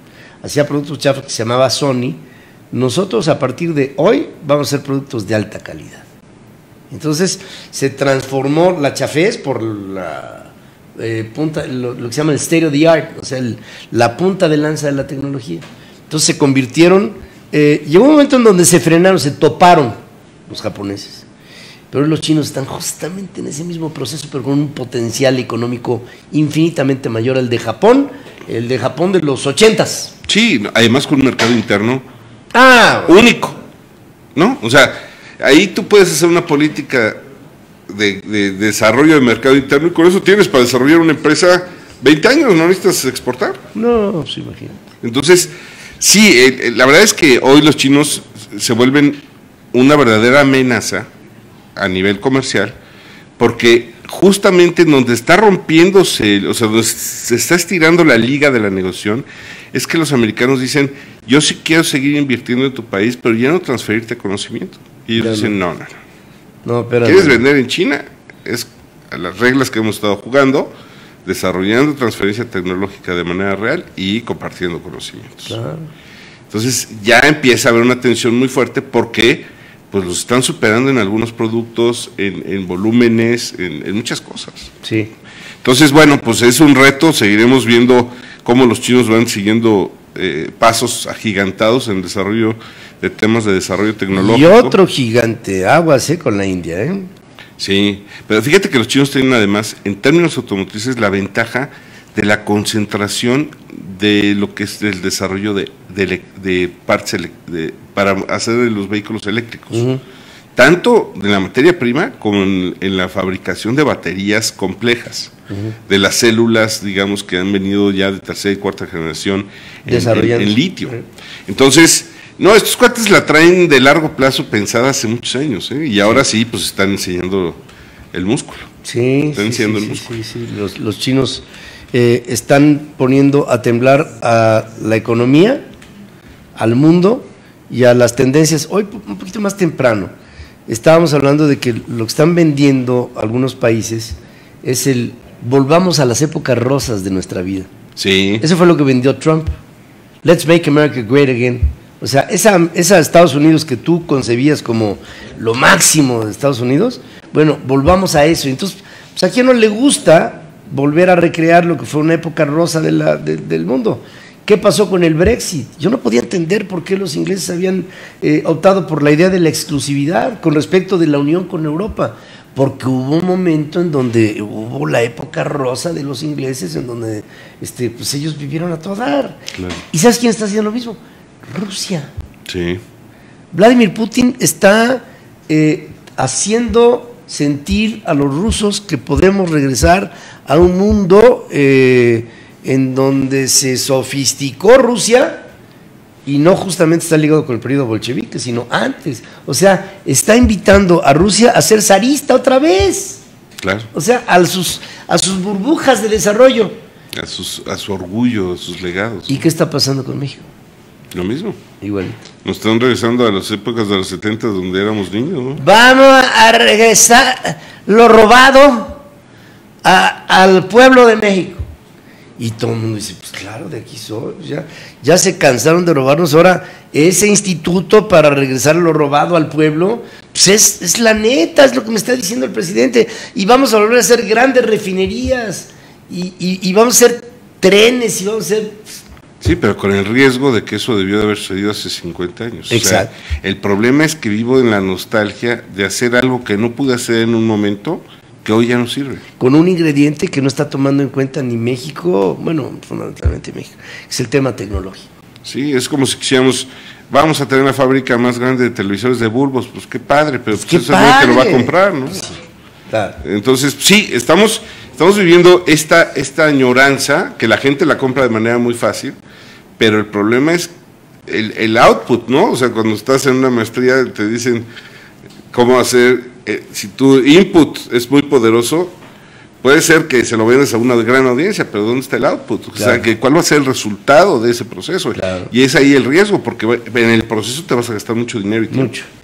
hacía productos chafa que se llamaba Sony, nosotros a partir de hoy vamos a hacer productos de alta calidad. Entonces se transformó la chafés por la eh, punta, lo, lo que se llama el state of the art, o sea, el- la punta de lanza de la tecnología. Entonces se convirtieron, eh, llegó un momento en donde se frenaron, se toparon los japoneses. Pero los chinos están justamente en ese mismo proceso, pero con un potencial económico infinitamente mayor al de Japón, el de Japón de los ochentas. Sí, además con un mercado interno Ah, único, ¿no? O sea, ahí tú puedes hacer una política de, de desarrollo de mercado interno y con eso tienes para desarrollar una empresa 20 años, no necesitas exportar. no, pues imagínate. Entonces, sí, eh, eh, la verdad es que hoy los chinos se vuelven una verdadera amenaza a nivel comercial, porque justamente en donde está rompiéndose, o sea, donde se está estirando la liga de la negociación, es que los americanos dicen, yo sí quiero seguir invirtiendo en tu país, pero ya no transferirte conocimiento. Y ellos dicen, no, no, no. No. ¿Quieres vender en China? Es a las reglas que hemos estado jugando, desarrollando transferencia tecnológica de manera real y compartiendo conocimientos. Claro. Entonces ya empieza a haber una tensión muy fuerte porque pues los están superando en algunos productos, en, en volúmenes, en, en muchas cosas. Sí. Entonces, bueno, pues es un reto, seguiremos viendo cómo los chinos van siguiendo eh, pasos agigantados en desarrollo de temas de desarrollo tecnológico. Y otro gigante, aguas eh, con la India, ¿eh? Sí, pero fíjate que los chinos tienen además, en términos automotrices, la ventaja de la concentración de lo que es el desarrollo de, de, de partes de- para hacer los vehículos eléctricos. Tanto de la materia prima como en, en la fabricación de baterías complejas, de las células, digamos, que han venido ya de tercera y cuarta generación en- en, en litio. Entonces, no, estos cuates la traen de largo plazo pensada hace muchos años, ¿eh? y ahora sí, pues están enseñando el músculo. Sí, Están sí, enciendo sí, el sí, músculo. sí, sí. Los, los chinos eh, están poniendo a temblar a la economía, al mundo y a las tendencias. Hoy, un poquito más temprano, estábamos hablando de que lo que están vendiendo algunos países es el volvamos a las épocas rosas de nuestra vida. Sí, Eso fue lo que vendió Trump. Let's make America great again. O sea, esa, esa Estados Unidos que tú concebías como lo máximo de Estados Unidos, bueno, volvamos a eso. Entonces, pues, ¿a quién no le gusta volver a recrear lo que fue una época rosa de la- de- del mundo? ¿Qué pasó con el Brexit? Yo no podía entender por qué los ingleses habían eh, optado por la idea de la exclusividad con respecto de la unión con Europa, porque hubo un momento en donde hubo la época rosa de los ingleses, en donde este, pues ellos vivieron a todo dar. ¿Y sabes quién está haciendo lo mismo? Rusia. Sí. Vladimir Putin está eh, haciendo sentir a los rusos que podemos regresar a un mundo... Eh, en donde se sofisticó Rusia y no justamente está ligado con el periodo bolchevique, sino antes. O sea, está invitando a Rusia a ser zarista otra vez. Claro. O sea, a sus, a sus burbujas de desarrollo. A, sus, a su orgullo, a sus legados. ¿Y qué está pasando con México? Lo mismo. Igual. Nos están regresando a las épocas de los 70 donde éramos niños, ¿no? Vamos a regresar lo robado al pueblo de México. Y todo el mundo dice, pues claro, de aquí soy, ya, ya se cansaron de robarnos, ahora ese instituto para regresar lo robado al pueblo, pues es, la neta, es lo que me está diciendo el presidente, y vamos a volver a hacer grandes refinerías, y, vamos a hacer trenes, y vamos a hacer... Sí, pero con el riesgo de que eso debió de haber sucedido hace 50 años. Exacto. el problema es que vivo en la nostalgia de hacer algo que no pude hacer en un momento, que hoy ya no sirve. Con un ingrediente que no está tomando en cuenta ni México, bueno, fundamentalmente México, es el tema tecnológico. Sí, es como si quisiéramos, vamos a tener la fábrica más grande de televisores de bulbos, pues qué padre, pero pues, pues es que lo va a comprar, ¿no? Entonces, sí, estamos, estamos viviendo esta, esta añoranza, que la gente la compra de manera muy fácil, pero el problema es el, el output, ¿no? O sea, cuando estás en una maestría te dicen cómo hacer eh, si tu input es muy poderoso, puede ser que se lo vendas a una gran audiencia, pero ¿dónde está el output? O sea, que ¿cuál va a ser el resultado de ese proceso? Y es ahí el riesgo, porque en el proceso te vas a gastar mucho dinero y tiempo. Mucho,